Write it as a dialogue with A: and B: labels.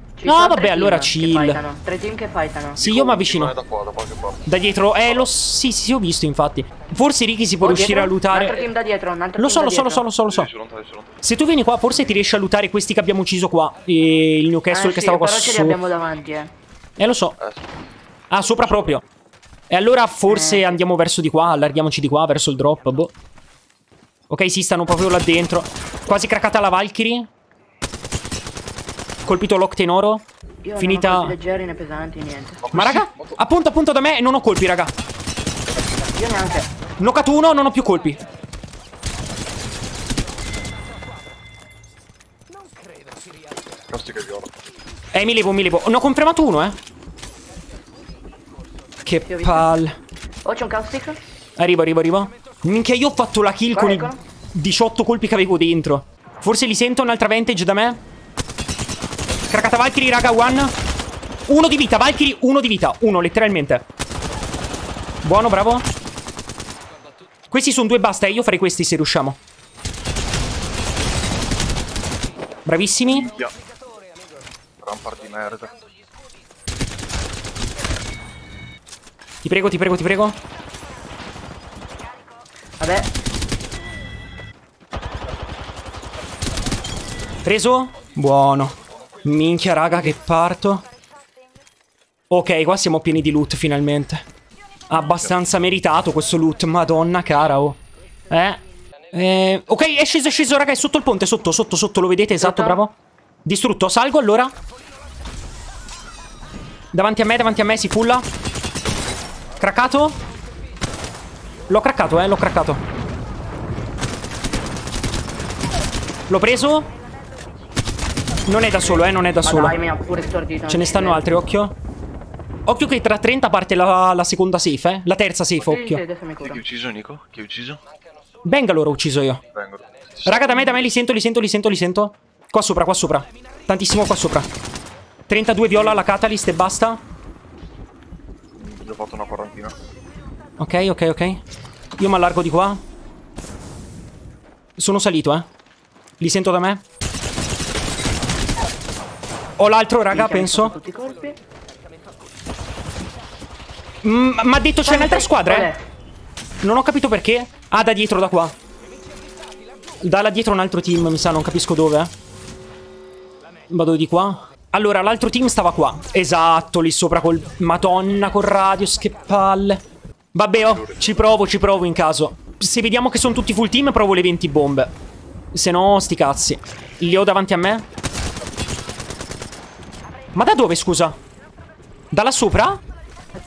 A: Ci
B: No, vabbè, allora chill.
A: Tre team che fightano.
B: Sì, io mi avvicino.
C: da qua, da qualche parte.
B: Da dietro, eh, lo sì, sì, ho visto, infatti. Forse Ricky si può
A: Oh,
B: riuscire
A: dietro?
B: a
A: Un altro team
B: lutare.
A: da dietro, un altro
B: Lo
A: team
B: so,
A: da
B: lo so, lo so, lo so, lo so.
C: Sì.
B: Se tu vieni qua, forse ti riesci a lutare questi che abbiamo ucciso qua. E il Newcastle
A: Eh,
B: che
A: sì,
B: stava qua
A: però ce li
B: sopra.
A: abbiamo davanti, eh.
B: Eh, lo so.
C: Eh, sì.
B: Ah, sopra proprio. E allora forse
A: Eh.
B: andiamo verso di qua, allarghiamoci di qua, verso il drop, boh. Ok, sì, stanno proprio là dentro. Quasi craccata la Valkyrie. Colpito l'Octenoro.
A: Io
B: Finita-
A: non ho leggeri né pesanti, niente.
B: Ma raga, appunto, appunto da me non ho colpi, raga.
A: Io neanche.
B: Knockato uno, non ho più colpi.
C: Caustica viola.
B: Eh, mi levo, mi levo. Ne ho confermato uno, eh. Che palle.
A: Oh, c'è un caustic?
B: Arrivo, arrivo, arrivo. Minchia, io ho fatto la kill
A: Vai,
B: con i
A: eccolo.
B: 18 colpi che avevo dentro. Forse li sento un'altra vantage da me. Craccata Valkyrie, raga, one. Uno di vita, Valkyrie, uno di vita. Uno, letteralmente. Buono, bravo. Questi sono due basta, e io farei questi se riusciamo. Bravissimi.
C: Minchia. Rampart di merda.
B: Ti prego, ti prego, ti prego.
A: Vabbè,
B: Preso? Buono. Minchia, raga, che parto. Ok, qua siamo pieni di loot, finalmente. Abbastanza meritato questo loot, madonna cara, oh. Eh? Eh, ok, è sceso, è sceso, raga, è sotto il ponte, sotto, sotto, sotto, lo vedete? Esatto, bravo. Distrutto, salgo allora. Davanti a me, davanti a me, si fulla. Craccato. L'ho craccato, eh, l'ho craccato. L'ho preso. Non è da solo, eh, non è da
A: ma
B: solo.
A: dai, mi ha pure stordito.
B: Ce ne stanno altri, occhio. Occhio che tra 30 parte la, la seconda safe, eh. La terza safe, occhio.
C: Chi hai ucciso, Nico? Chi hai ucciso?
B: Bangalore ho ucciso io.
C: Vengo.
B: Raga, da me, da me, li sento, li sento, li sento, li sento. Qua sopra, qua sopra. Tantissimo qua sopra. 32 viola la catalyst e basta.
C: Gli ho fatto una quarantina.
B: Ok, ok, ok. Io mi allargo di qua. Sono salito, eh. Li sento da me. Ho l'altro, raga, penso. Mm, Ma ha detto c'è un'altra squadra, eh. Non ho capito perché. Ah, da dietro, da qua. Da là dietro un altro team, mi sa, non capisco dove. eh. Vado di qua. Allora, l'altro team stava qua. Esatto, lì sopra col... Madonna, col radius, che palle. Vabbè, oh, ci provo, ci provo in caso. Se vediamo che sono tutti full team, provo le 20 bombe. Se no, sti cazzi. Li ho davanti a me. Ma da dove, scusa? Da là sopra?